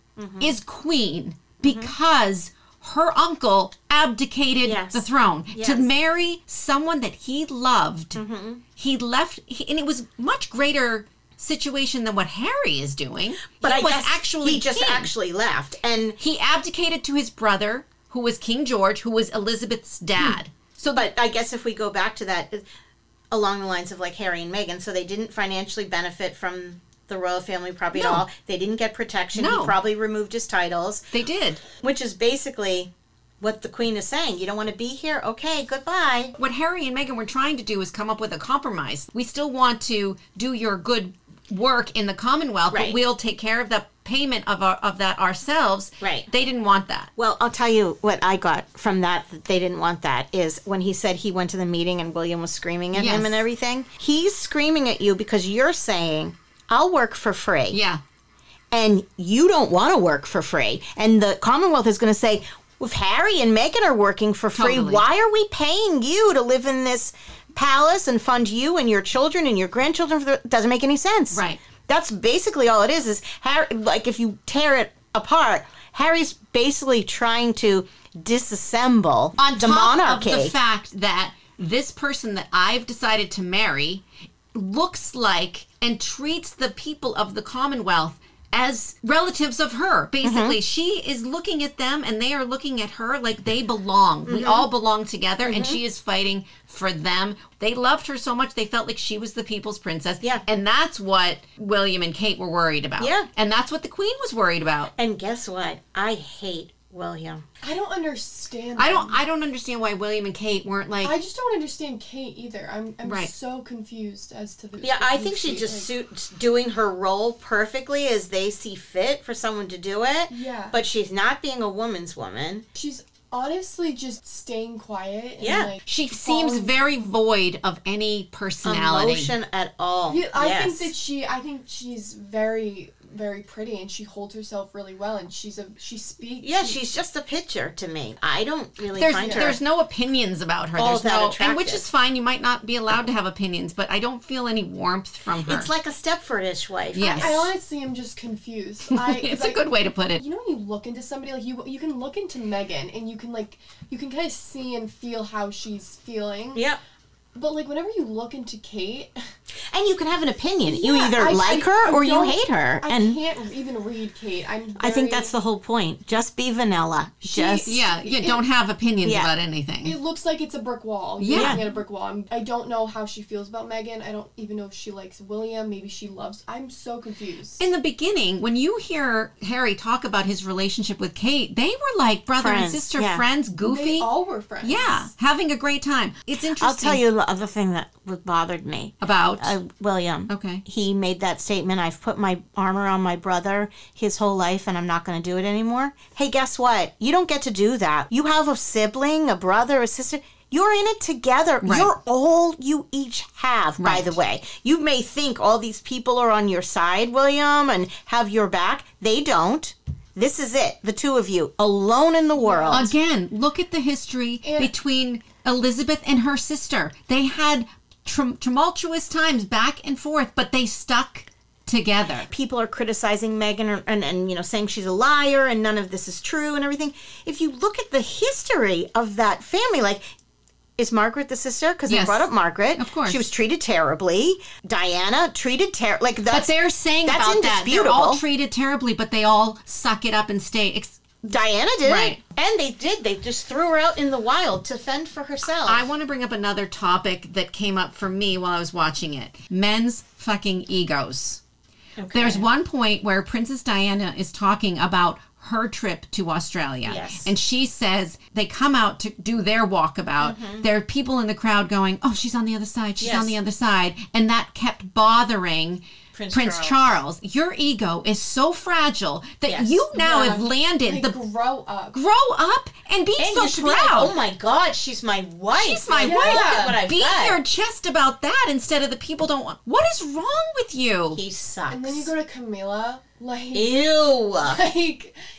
Mm-hmm. is queen because her uncle abdicated Yes. the throne to Yes. Mm-hmm. marry someone that he loved. He left, he, and it was much greater situation than what Harry is doing. But he I was guess actually he just king. actually left. And he abdicated to his brother, who was King George, who was Elizabeth's dad. So, but I guess if we go back to that, it- along the lines of like Harry and Meghan, so they didn't financially benefit from the royal family probably No. at all. They didn't get protection. No. He probably removed his titles, They did. which is basically what the Queen is saying. You don't want to be here? Okay, goodbye. What Harry and Meghan were trying to do is come up with a compromise. We still want to do your good work in the Commonwealth, but Right. we'll take care of the payment of our, of that ourselves. Right. They didn't want that. Well, I'll tell you what I got from that. That they didn't want that is when he said he went to the meeting and William was screaming at Yes. him and everything. He's screaming at you because you're saying, "I'll work for free." Yeah. and you don't want to work for free. And the Commonwealth is going to say, if Harry and Meghan are working for free, Totally. why are we paying you to live in this palace and fund you and your children and your grandchildren? For the, doesn't make any sense. Right. That's basically all it is. Is Harry like if you tear it apart, Harry's basically trying to disassemble on the top monarchy. of the fact that this person that I've decided to marry looks like and treats the people of the Commonwealth as relatives of Mm-hmm. her. Basically, she is looking at them and they are looking at her like they belong. Mm-hmm. We all belong together and she is fighting for them. They loved her so much they felt like she was the people's princess. Yeah. And that's what William and Kate were worried about. Yeah. And that's what the Queen was worried about. and guess what? I hate William. I don't understand. I them. don't I don't understand why William and Kate weren't like I just don't understand Kate either. I'm, I'm Right. so confused as to the. Yeah, I who think she just like- suits doing her role perfectly as they see fit for someone to do it. Yeah. But she's not being a woman's woman. she's honestly just staying quiet. And Yeah. like, She seems following- very void of any personality. Emotion at all. Yeah, I yes. think that she. I think she's very, very pretty, and she holds herself really well, and she's a. She speaks. yeah, she- she's just a picture to me. I don't really There's find her. there's no opinions about her. All there's that no and attractive. which is fine, you might not be allowed to have opinions, but I don't feel any warmth from her. it's like a Stepfordish wife. Yes. I honestly am just confused. I, it's a like, good way to put it. You know when you look into somebody like you you can look into Megan and you can like you can kind of see and feel how she's feeling. Yep. But like whenever you look into Kate, And you can have an opinion. you Yeah, either I- like I- her I or you don't- hate her. I and can't even read Kate. I'm. I think very- that's the whole point. Just be vanilla. just yeah, you don't have opinions Yeah. about anything. It looks like it's a brick wall. You're Yeah. looking at a brick wall. I'm, I don't know how she feels about Megan. I don't even know if she likes William. Maybe she loves. I'm so confused. in the beginning, when you hear Harry talk about his relationship with Kate, they were like brother and Friends, sister, yeah. friends, they goofy. all were friends. yeah, having a great time. It's interesting. I'll tell you the other thing that would bothered me. about uh, William. Okay. He made that statement I've put my armor on my brother his whole life and I'm not going to do it anymore. Hey, guess what? You don't get to do that. You have a sibling, a brother, a sister. You're in it together. Right. You're all you each have, by Right. the way. You may think all these people are on your side, William, and have your back. They don't. This is it. The two of you alone in the world. Again, look at the history between Elizabeth and her sister. They had trum tumultuous times back and forth, but they stuck together. people are criticizing Megan and, and, and you know saying she's a liar and none of this is true and everything. If you look at the history of that family, like is Margaret the sister? Because Yes. they brought up Margaret. Of course. she was treated terribly. Diana treated terribly. Like But that's they're saying that's about that they're all indisputable. treated terribly, but they all suck it up and stay. Ex- Diana did Right. it, and they did. They just threw her out in the wild to fend for herself. I want to bring up another topic that came up for me while I was watching it: men's fucking egos. There's one point where Princess Diana is talking about her trip to Australia. Yes. And she says they come out to do their walkabout. There are people in the crowd going, Oh, she's on the other side. She's on Mm-hmm. Yes. the other side. And that kept bothering Prince, Prince Charles. Your ego is so fragile that Yes. you now have landed Like, the grow up. grow up and be And so you should be like, proud. oh my God, she's my wife. She's my Look wife. at what I've Beat got. your chest about that instead of the people don't want. What is wrong with you? He sucks. And then you go to Camilla, like Ew. like